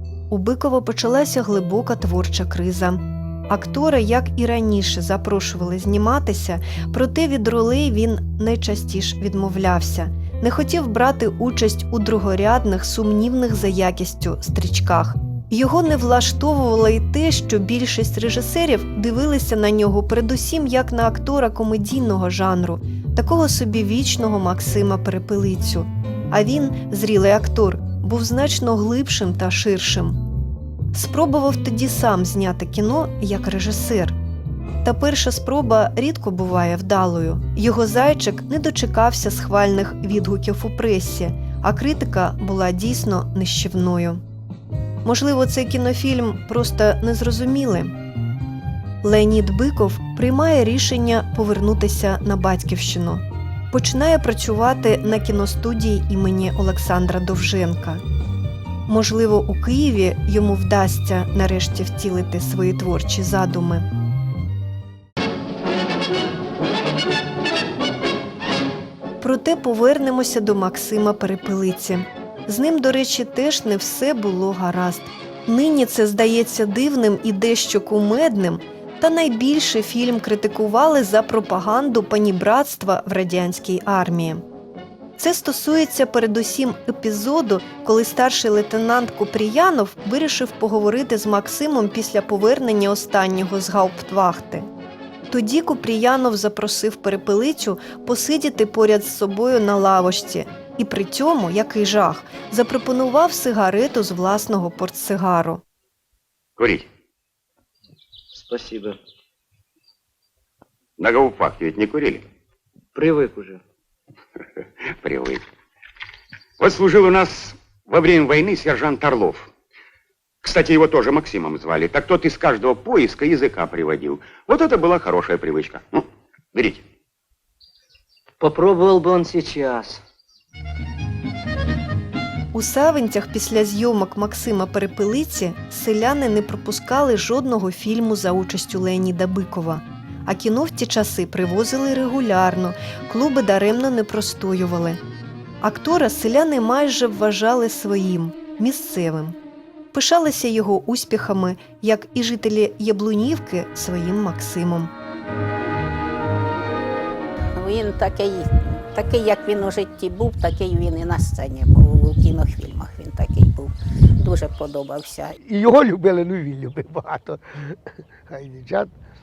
У Бикова почалася глибока творча криза. Актори, як і раніше, запрошували зніматися, проте від ролей він найчастіше відмовлявся, не хотів брати участь у другорядних, сумнівних за якістю стрічках. Його не влаштовувало й те, що більшість режисерів дивилися на нього передусім як на актора комедійного жанру, такого собі вічного Максима Перепелицю. А він, зрілий актор, був значно глибшим та ширшим. Спробував тоді сам зняти кіно як режисер. Та перша спроба рідко буває вдалою. Його зайчик не дочекався схвальних відгуків у пресі, а критика була дійсно нищівною. Можливо, цей кінофільм просто незрозумілий. Леонід Биков приймає рішення повернутися на батьківщину. Починає працювати на кіностудії імені Олександра Довженка. Можливо, у Києві йому вдасться нарешті втілити свої творчі задуми. Проте повернемося до Максима Перепелиці. З ним, до речі, теж не все було гаразд. Нині це здається дивним і дещо кумедним, та найбільше фільм критикували за пропаганду панібратства в радянській армії. Це стосується передусім епізоду, коли старший лейтенант Купріянов вирішив поговорити з Максимом після повернення останнього з гауптвахти. Тоді Купріянов запросив перепелицю посидіти поряд з собою на лавочці, і при цьому, який жах, запропонував сигарету з власного портсигару. Курить. Спасибо. На гауфакте ведь не курили? Привык уже. Привык. Вот служил у нас во время войны сержант Орлов. Кстати, его тоже Максимом звали. Так тот из каждого поиска языка приводил. Вот это была хорошая привычка. Ну, берите. Попробовал бы он сейчас. У Савинцях після зйомок Максима Перепелиці селяни не пропускали жодного фільму за участю Леоніда Бикова. А кіно в ті часи привозили регулярно, клуби даремно не простоювали. Актора селяни майже вважали своїм, місцевим. Пишалися його успіхами, як і жителі Яблунівки своїм Максимом. Він такий, такий, як він у житті був, такий він і на сцені був. У кінофільмах він такий був. Дуже подобався. І його любили, ну він любив багато. А і дівчат.